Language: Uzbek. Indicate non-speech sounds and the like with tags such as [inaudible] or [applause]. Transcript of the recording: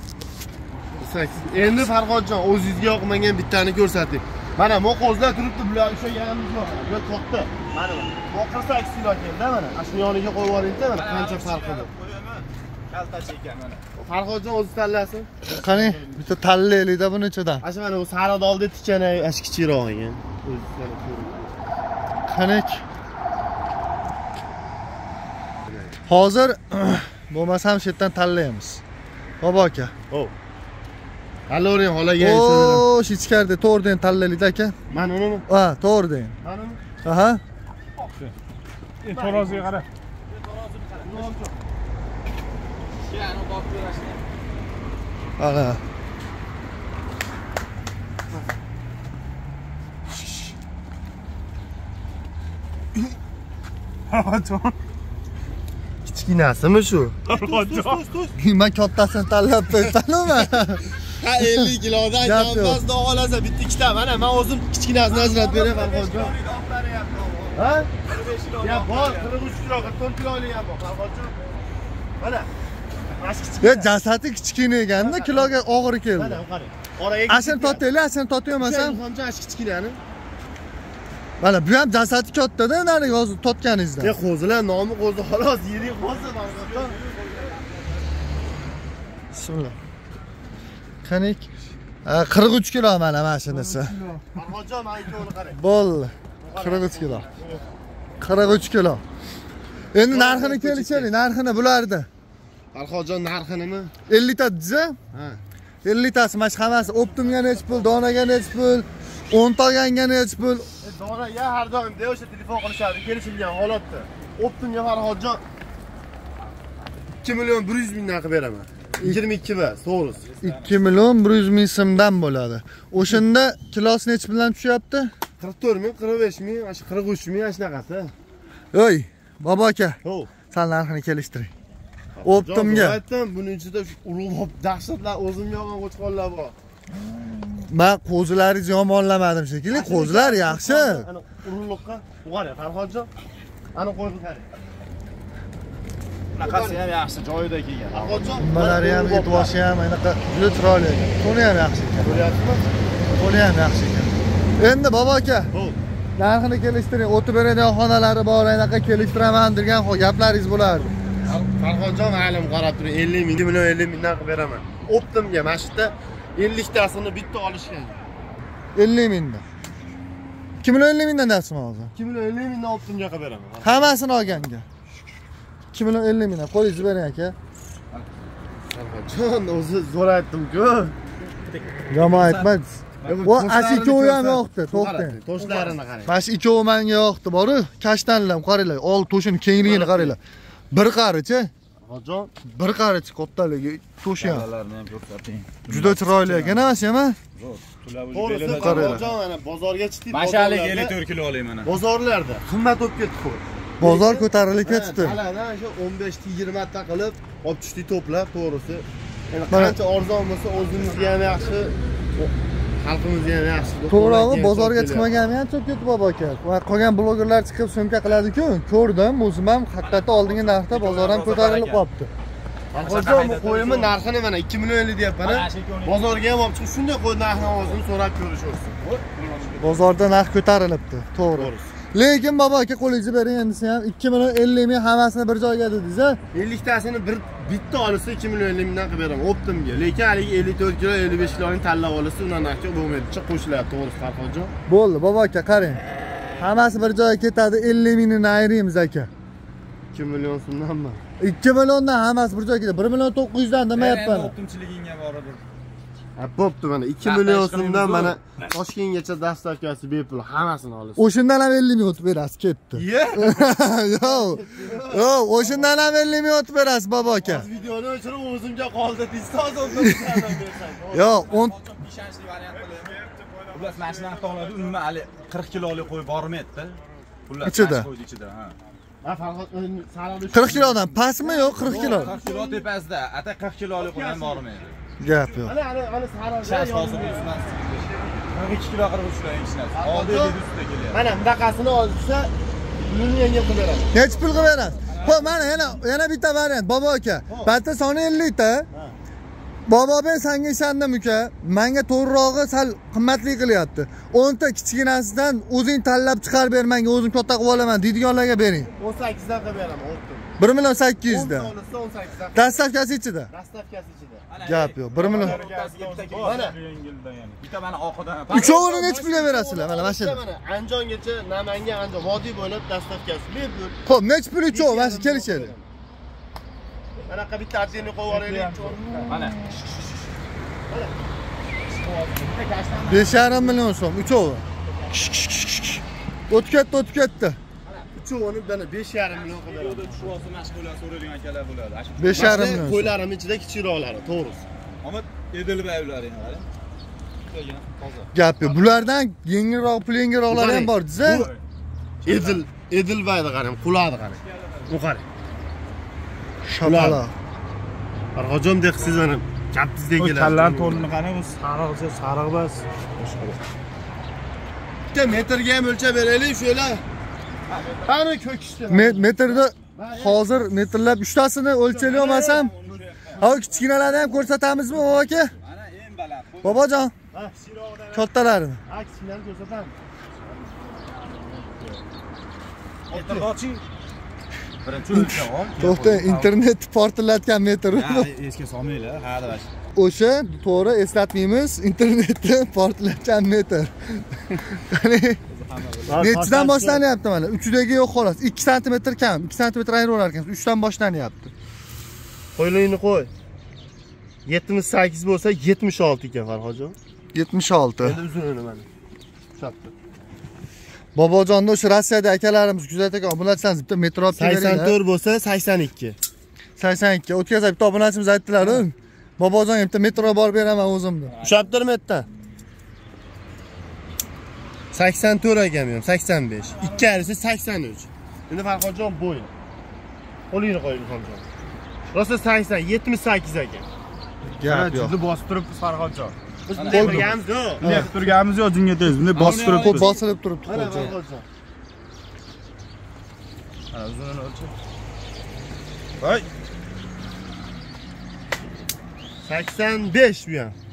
endi farhodjon o'zingizga yoqmagan bittani ko'rsating mana bu qo'zlar turibdi bular ushlaganimiz yo'q bu katta mana bu. Qirq sakkiz kilo keldi mana. Ana shu yoniga qo'yib yuboringda mana qancha farqi kaltachi ekan mana. Farhodjon o'zi tanlasin. Qani bitta tanlaylikda bu nechadan? Ana shu mana u sariq oldi tikkani ash kichikroq ekan o'zi mana ko'rib. qanik hozir [clears throat] bo'lmasam shu yerdan tanlaymiz. Bobo aka. Hov. Alloring xolaga o shu ichkarida to'g'ridan tanlaylikda aka. Mana unimi ha to'g'ridan mana uni. Aha. Taroziga qara. Ana [laughs] kichkinasimi shu? Man kattasini tanlab qo'yibsanmi ha 50 kilodan kampas olasa bitta ikkita mana man o'zim kichkinasini ajratib beray farhodjon ha? Ya bor 43 kilo 44 kiloli ham bor farhodjon mana e jasadi kichkina ekanda kiloga og'ir keldi. Mana qarang oraga asini totaylik asini totolmasam hamcha ash kichkinani mana bu ham jasadi kattada narigi hozir totganingizda. E qo'zilar nomi qo'zi xolos yirik qo'zi bismillah. Qanik qirq uch kilo mana mana shunisi farhodjon mana ikkovini qarang. Bo'ldi. Qirq uch kilo. Qirq uch kilo. Endi narxini kelishaylik narxini bularni farhodjon narxi nima ellikta desa? Ha. Elliktasi mana shu hammasi optimga nechi pul donaga nechi pul o'nta olganga nechi pul Dona ya har doimda o'sha telefon qilishadi kelishilgan holatda. Optimga Farhodjon 2 million 100 mingdan qilib beraman. 22 va to'g'risi. ikki million bir yuz ming so'mdan bo'ladi o'shanda kilosi nechi bilan tushyapti 44 ming, 45 ming, mana shu 43 ming, mana shunaqasi. oy bobo aka sal narxini kelishtiring optimga Aytdim, buning ichida shu ulug'bob dahshatlar o'zimga olgan qo'chqonlar bor. Man qo'zilaringizni yomonlamadim shekilli qo'zilar yaxshi. Ana urug'liqqa, qara Farhodjon. Ana qo'yib qarang. bunaqasi ham yaxshi joyida kelgan. Farhodjon. nimalari ham et boshi ham anaqa juda chiroyli ekan to'ni ham yaxshi ekan. Ko'ryapsizmi? to'ni ham yaxshi ekan. Endi bobo aka narxini kelishtiring. O'tib beradigan xonalari bor anaqa kelishtiraman degan gaplaringiz bo'lardi Farhodjon aylim qarab turing. 50 ming, 2 million 50 mingdan qilib beraman. Optimga mana shu yerda 50 tasini bitta olishgan. ellik mingdan ikki million ellik mingdan deyapsizmi hozir 2 million 50 mingdan optimga qilib beraman. hammasini olganga ikki million ellik mingdan qo'lingizni bering aka Jon o'zi zo'r aytdim-ku. yomon aytmadingiz Vo, ana shu ikkovi ham yoqdi, to'xtang. Toshlarini qarang. mana shu ikkovi menga yoqdi boru kashtanlar qaranglar old to'shini kengligini qaranglar bir qarichi Hojon, bir qarichi kattaligi to'shi ham Dalalarni ham ko'rsating. Juda chiroyli ekan mana shu ham a? to'g'risi qaranglar. Mana bozorga chiqdik. mashalik bozorlarda- 54 kilo olay mana. Bozorlarda. Qimmat bo'lib ketdi bozor ko'tarilib ketdi. Taladan shu 15 ta 20 ta qilib olib tushdik to'plab, to'g'risi. Mana- qancha arzon bo'lsa o'zimizga ham yaxshi, xalqimizga ham yaxshi. to'g'rirog'i bozorga chiqmagani ham cho'p ketdi bobo aka va qolgan blogerlar chiqib syomka qiladiku ko'rdim o'zim ham haqiqatda oldingi narxda bozor ham ko'tarilib qolibdi Hojon bu qo'yimni narxini mana 2 million 50 deyapman. Bozorga ham olib chiqib shunday qo'y narxini o'zini so'rab ko'rishaversin. bozorda narx ko'tarilibdi to'g'ri To'g'risi. Lekin bobo aka qo'lingizni bering endi ham ikki million ellik ming hammasini bir joyga dedingiz a 50 tasini bir bitta olsa 2 million 50 mingdan qilib beraman optimga. Lekin haligi 54 kilo 55 kiloni tanlab olsa undan narxga bo'lmaydi. Qo'shiladi to'g'risi Farhodjon. bo'ldi bobo aka qarang hammasi bir joyga ketadi ellik mingini ayiramiz aka 2 million so'mdanmi? ikki milliondan hammasi bir joyga ketadi bir million to'qqiz yuzdan demayapman optimchiligingga boradi Ha, bo'pti mana 2 Narx million so'mdan mana Toshkentgacha dastavkasi bepul hammasini olasiz. o'shandan ham ellik ming o'tib berasiz ketdi. Ye. [laughs] yo'q. Yo'q o'shandan ham ellik ming o'tib berasiz bobo aka videoni o'chirib o'zimga qoldi deysiz hozir undan bersang. [laughs] yo'q o'n ishonchli variant qilib. Xullas mana shu narxda oladi umuman hali 40 kilolik qo'y bormaydida xullas Ichida? ichida ha. Qirq kilodan pastmi yo'q qirq kilo? 40 kilo tepasida. Ata 40 kilolik qo'y ham bormaydi gap yo'q. Shash hozir 42 kilo 43 kilo eng kichkinasi oldi. 7 ustida kelyapti Mana bunaqasini olsa pulini yengil qilib beradi. nechi pul qilib berasiz ho'p mana yana yana bitta variant. Bobo aka bitta soni ellikta. Bobobek sanga ishondim uka. Manga to'g'rirog'i sal qimmatli qilyapti. O'nta kichkinasidan o'zing tanlab chiqarib ber manga o'zim katta qilib olaman deydiganlarga bering. 18 dan qilib beraman, bir million sakkiz 18 dastavkasi ichida. Dastavkasi ichida. Gap yo'q. Bir million Mana. Bitta mana oqidan uchovini nechi pulga berasizlar? Mana mashina Mana Andijongacha Namangan Andijon vodiy bo'ylab dastavkasi bepul. ho'p nechi pul uchovi mana shu kelishadi Anaqa bitta отдельный qo'yib yuboraylik. mana. Besh yarim million so'm uchovi o'tib ketdi o'tib ketdi Uchovini mana 5,5 million qilib yo'lda beradi. tushib olsa mashg'ulot so'raydigan akalar bo'ladi Ana shu- besh yarim million so'm Qo'ylarim ichida kichikroqlari, to'g'risi. qarang To'g'ri, toza gap yo'q bulardan yengilroq pul yengilroqlari ham bor desa Edil, edilbaydi qarang, quladi qarang. Bu qarang. shapaloq Farhojdek siz ana kattizda keladi. kallarni to'rni qarang u sariq desa sariq bas bitta metrga ham o'lchab beraylik shular. Qani ko'kishdi. Me- metrda hozir metrlab uchtasini o'lchay olmasam ha kichkinalarni ham ko'rsatamizmi bobo aka mana eng baland bobojon Ha, kattalarini ha, kichkinani ko'rsatamiz. o'lchab ol to'xtang internet portlatgan metr. Ha esga solmanglar ha давай o'sha to'g'ri eslatmaymiz internetda [laughs] portlatgan metr. [laughs] Qani nechidan boshlanyapti mana uchidagi yo'q xolos ikki santimetr kam ikki santimetr ayiraverar ekansiz uchdan boshlanyapti Qo'ylingni qo'y. 78 bo'lsa 76 ekan Farhodjon. yetmish olti Endi uzunini mana. Chapdi. bobojonni o'sha rossiyada akalarimiz kuzatagan obunachilarimiz bitta metr olib kelinglar 84 bo'lsa 82. sakson ikki o'tkazib bitta obunachimiz aytdilar bobojonga bitta metro borib beraman o'zim deb 84 ekan men 85. Ikki arisi 83. Endi Farhodjon bo'y. Qo'lingni qo'y Farhodjon. Rosa 80, 78 ekan. gap yo'q bosib turibmiz farhodjon Biz bunday qilganmiz yo'q. bunday qilib turganimiz yo'q jinga tez bunday bosib Qo'l turibmiz bosilib turibdi Mana. Farhodjon. mana uzunini o'lchab Voy. 85 bu ham.